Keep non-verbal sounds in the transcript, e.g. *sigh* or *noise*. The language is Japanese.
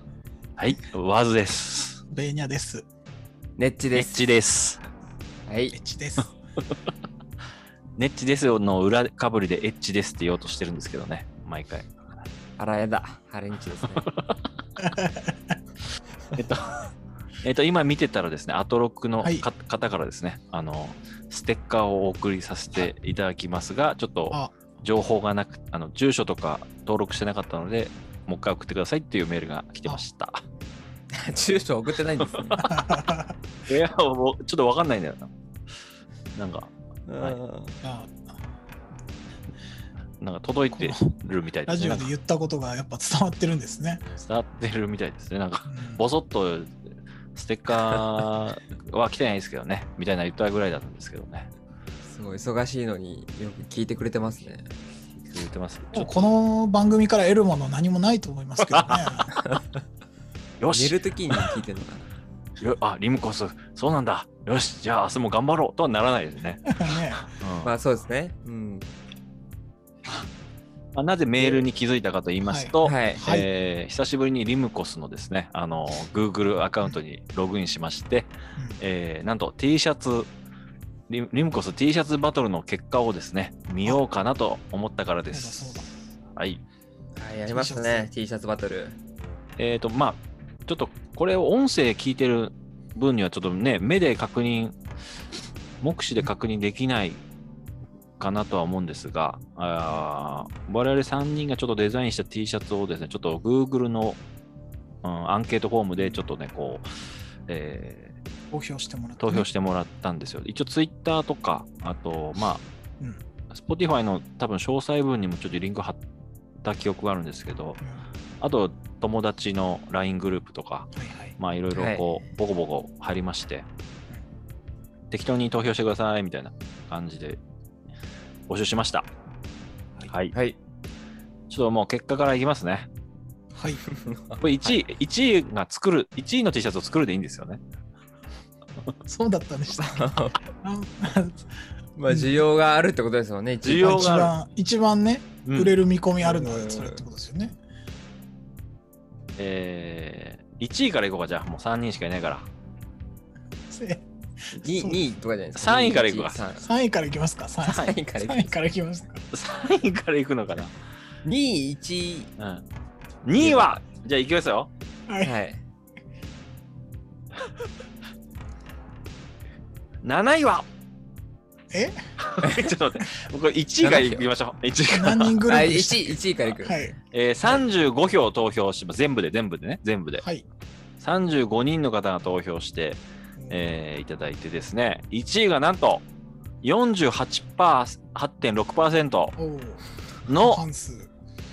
はい、ワズです。ベーニャです。ネッチネでッす。チです。はエいッ。チです。ネッチですよの裏かぶりでエッチですって言おうとしてるんですけどね、毎回。あらやだ。ハレンチですね。えっと、えっと、今見てたらですね、アトロックのか、はい方からですね、あの、ステッカーをお送りさせていただきますが、ちょっとあ情報がなく、あの、住所とか登録してなかったので、もう一回送ってくださいっていうメールが来てました。住所送ってないんです *laughs* ね。いや、もうちょっとわかんないんだよな。なんか、はいうんあなんか届いてるみたいでラすね。ジなオんでか言ったことがやっぱ伝わってるんですね。伝わってるみたいですね。なんかう、んぼそっとステッカーは来てないですけどね、みたいな言ったぐらいだったんですけどね。すごい忙しいのによく聞いてくれてますね。続いてます。ちょもうっこの番組から得るもの何もないと思いますけどね。 *laughs* とよ寝しるときに聞いてるのかよあ、リムコス、そうなんだ。よし、じゃあ明日も頑張ろうとはならないです *laughs* ね。ねまな。まあそうですね。うん。あ、なぜメールに気づいたかと言いますと、はい。はいえー久しぶりにリムコスのですね、あの、Google アカウントにログインしまして、えーなんと T シャツリム、リムコス T シャツバトルの結果をですね、見ようかなと思ったからでそうすだ。はい。はい、やりましたね。T シャツバトル。えっ、と、まあ、ちょっとこれを音声聞いてる分には、ちょっとね、目で確認、目視で確認できないかなとは思うんですが、あー我々3人がちょっとデザインした T シャツをですね、ちょっと Google の、うんアンケートフォームでちょっとね、こう、えー投票してもらって、投票してもらったんですよ。一応 Twitter とか、あと、まあ、うん。うん Spotify の多分詳細文にもちょっとリンク貼った記憶があるんですけど、あと友達の LINE グループとか、はいはい。まあいろいろこう、ボコボコ入りまして、適当に投票してくださいみたいな感じで募集しました。はい。はい。ちょっともう結果からいきますね。はい。これ1位、一位が作る、1位の T シャツを作るでいいんですよね。そうだったんでした。あまあ需要があるってことですよね。需要一がある番、一番ね、うん売れる見込みあるのはそれってことですよね。えー、1位からいこうか、じゃあ。もう3人しかいないから。せ2そう位とかじゃないです三位からいくわ3 3位からいきますか。3位からいく位からいきますか。 3位からいくのかな。 2位、1うん。2位は、じゃあいきますよ。 *laughs* は位。い。はい。 7位はえ *laughs* ちょっと待って。僕1位からいきましょう。1位から。何人グルあ、ー1プでし位、1位からいく。たはい。えー、35票投票します。全部で、全部でね。全部で。はい。 35人の方が投票して、えーいただいてですね、1位がなんと48%、8.6%おお。の、半数。